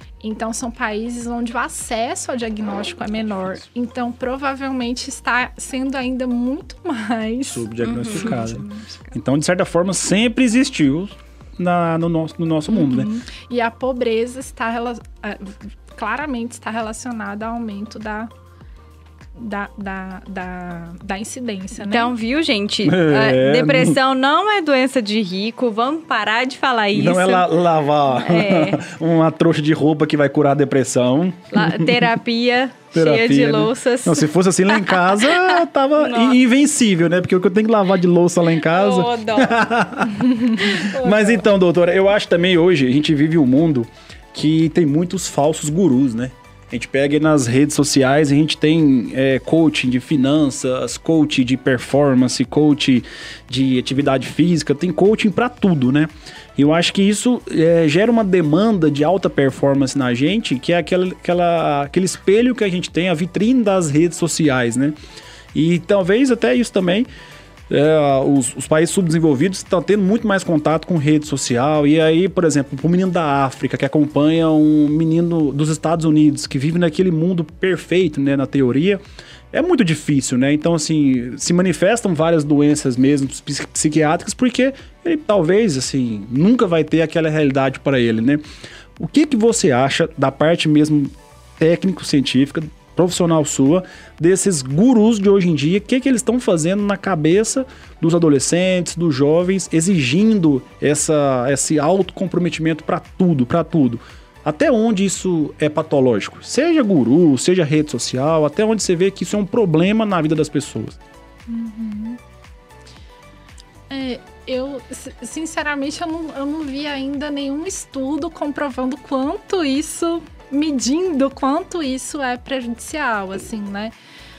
Então, são países onde o acesso ao diagnóstico é menor. Então, provavelmente está sendo ainda muito mais subdiagnosticado. Uhum. Então, de certa forma, sempre existiu na, no, nosso, no nosso mundo, né? uhum. E a pobreza está é, claramente está relacionada ao aumento da da, da, da, da incidência, né? Então, viu, gente? É, depressão não é doença de rico. Vamos parar de falar isso. Não é la lavar é. uma trouxa de roupa que vai curar a depressão. La terapia. Terapia, cheia de né? louças. Não, se fosse assim lá em casa, eu tava invencível, né? Porque o que eu tenho que lavar de louça lá em casa. Oh. Mas então, doutora, eu acho também hoje a gente vive um mundo que tem muitos falsos gurus, né? A gente pega nas redes sociais, a gente tem é, coaching de finanças, coaching de performance, coaching de atividade física, tem coaching para tudo, né? E eu acho que isso é, gera uma demanda de alta performance na gente, que é aquela, aquela, aquele espelho que a gente tem, a vitrine das redes sociais, né? E talvez até isso também é, os, os, países subdesenvolvidos estão tendo muito mais contato com rede social. E aí, por exemplo, o menino da África que acompanha um menino dos Estados Unidos que vive naquele mundo perfeito, né, na teoria, é muito difícil, né? Então, assim, se manifestam várias doenças mesmo psiquiátricas porque ele talvez, assim, nunca vai ter aquela realidade para ele, né? O que, que você acha da parte mesmo técnico-científica profissional sua, desses gurus de hoje em dia, o que, que eles estão fazendo na cabeça dos adolescentes, dos jovens, exigindo essa, esse autocomprometimento para tudo, para tudo. Até onde isso é patológico? Seja guru, seja rede social, até onde você vê que isso é um problema na vida das pessoas. Uhum. É, eu, sinceramente, eu não, eu não vi ainda nenhum estudo comprovando quanto isso medindo quanto isso é prejudicial, assim, né?